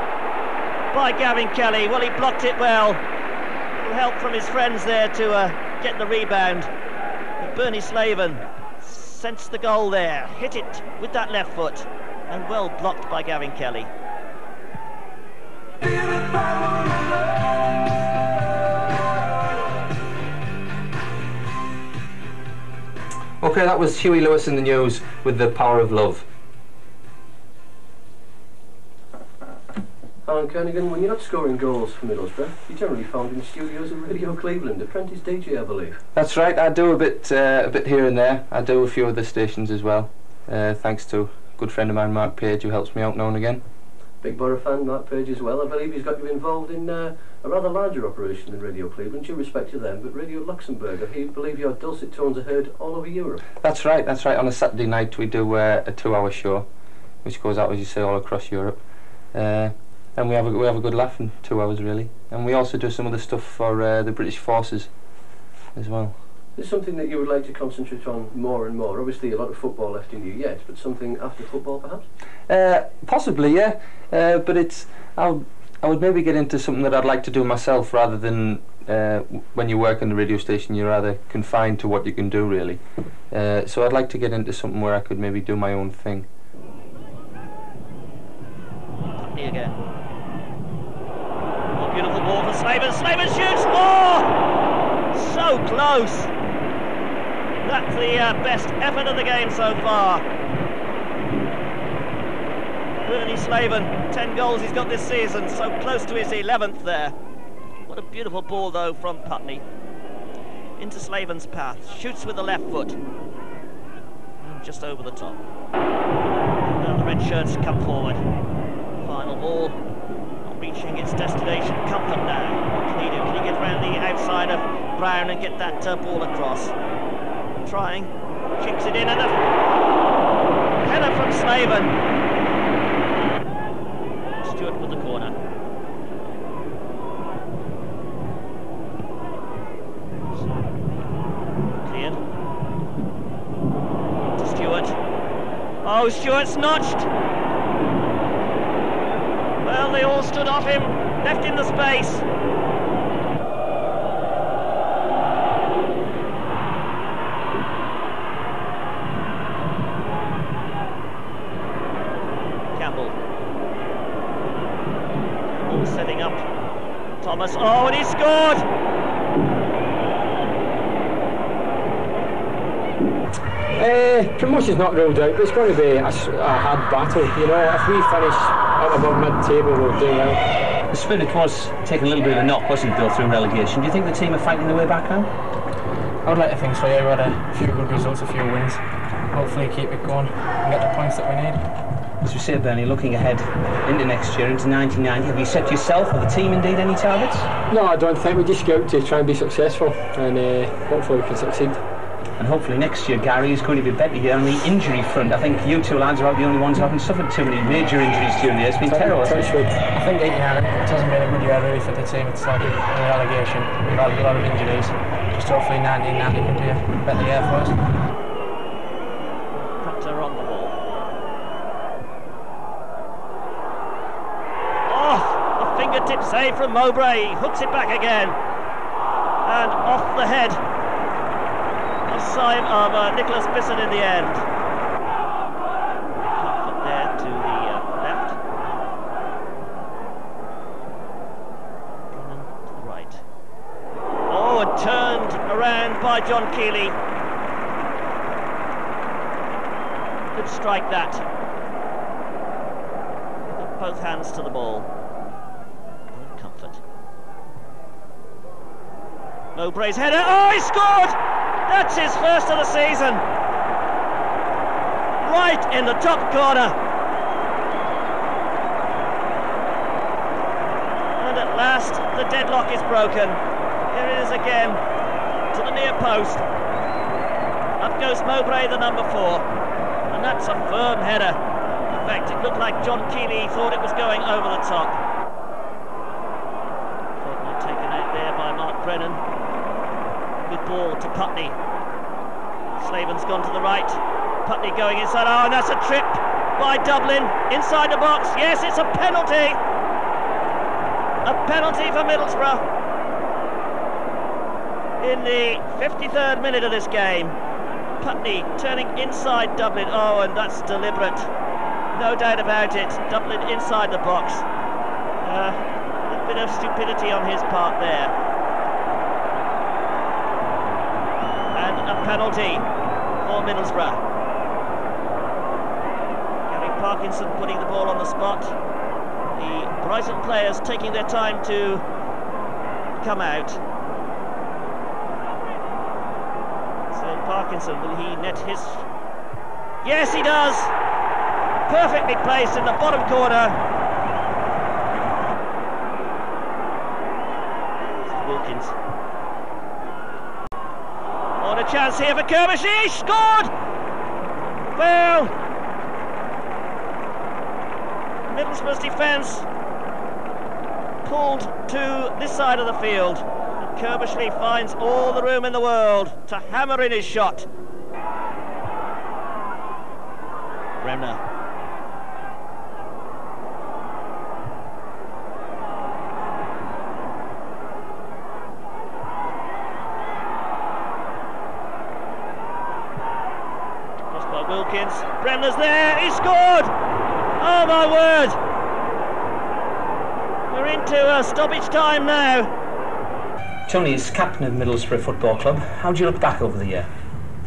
by Gavin Kelly. Well, he blocked it well. Little help from his friends there to uh, get the rebound. But Bernie Slaven sensed the goal there, hit it with that left foot, and well blocked by Gavin Kelly. Okay, that was Huey Lewis and the News with the power of love. Alan Kernaghan, when you're not scoring goals for Middlesbrough, you're generally found in studios of Radio Cleveland, apprentice DJ, I believe. That's right. I do a bit, uh, a bit here and there. I do a few other stations as well. Uh, thanks to a good friend of mine, Mark Page, who helps me out now and again. Big Boro fan, Mark Page as well. I believe he's got you involved in uh, a rather larger operation than Radio Cleveland. Due respect to them, but Radio Luxembourg. I believe your dulcet tones are heard all over Europe. That's right. That's right. On a Saturday night, we do uh, a two-hour show, which goes out, as you say, all across Europe. Uh, and we have a, we have a good laugh in two hours, really. And we also do some other stuff for uh, the British forces as well. Is something that you would like to concentrate on more and more? Obviously, a lot of football left in you yet, but something after football, perhaps? Uh, possibly, yeah. Uh, but it's I'll, I would maybe get into something that I'd like to do myself rather than uh, when you work in the radio station, you're rather confined to what you can do, really. Uh, so I'd like to get into something where I could maybe do my own thing. Putney again. Oh, beautiful ball for Slaven. Slaven shoots. Oh, so close. That's the uh, best effort of the game so far. Bernie Slaven, 10 goals he's got this season, so close to his 11th there. What a beautiful ball though from Putney. Into Slaven's path, shoots with the left foot. And just over the top. Now the red shirts come forward. Final ball, not reaching its destination. Comfort now. What can he do? Can he get around the outside of Brown and get that uh, ball across? Trying, chinks it in and a header from Slaven. Stewart with the corner. Cleared. To Stewart. Oh, Stewart's notched. Well, they all stood off him, left in the space. Campbell. All setting up. Thomas. Oh, and he scored! Uh, promotion's not ruled out, but it's going to be a hard battle. You know, if we finish up above mid-table, we'll do well. The spirit was taking a little bit of a knock, wasn't it, though, through relegation. Do you think the team are fighting their way back now? I would like to think so. Yeah, we had a few good results, a few wins. Hopefully, keep it going and get the points that we need. As you say, Bernie, looking ahead into next year, into 1990, have you set yourself or the team indeed any targets? No, I don't think we just go out to try and be successful, and uh, hopefully we can succeed. And hopefully next year, Gary is going to be better here on the injury front. I think you two lads are about the only ones who haven't suffered too many major injuries during the year. It's been terrible. hasn't it? I think eight year, it hasn't been a good year really for the team. It's like a, a relegation. We've had a lot of injuries. Just hopefully 1990 can be a better year for us. Proctor on the ball. Oh, a fingertip save from Mowbray. He hooks it back again. And off the head Simon of uh, Nicholas Bisson in the end. There to the uh, left. Brennan to the right. Oh, turned around by John Keeley. Good strike that. Both hands to the ball. Comfort. Mowbray's header. Oh, he scored! That's his first of the season. Right in the top corner. And at last, the deadlock is broken. Here it is again, to the near post. Up goes Mowbray, the number four. And that's a firm header. In fact, it looked like John Keeley thought it was going over the top. Certainly taken out there by Mark Brennan. Good ball to Putney. Slaven's gone to the right. Putney going inside. Oh, and that's a trip by Dublin inside the box. Yes, it's a penalty. A penalty for Middlesbrough in the 53rd minute of this game. Putney turning inside Dublin. Oh, and that's deliberate. No doubt about it. Dublin inside the box. Uh, a bit of stupidity on his part there. And a penalty for Middlesbrough. Gary Parkinson putting the ball on the spot. The Brighton players taking their time to come out. So Parkinson, will he net his... Yes, he does! Perfectly placed in the bottom corner. This is Wilkins. On chance here for Kermish. He scored! Well, Middlesbrough's defence pulled to this side of the field. And Curbishley finds all the room in the world to hammer in his shot. Bremner. Crossed by Wilkins. Bremner's there. He scored! Oh my word! We're into a stoppage time now. Tony is captain of Middlesbrough Football Club. How do you look back over the year?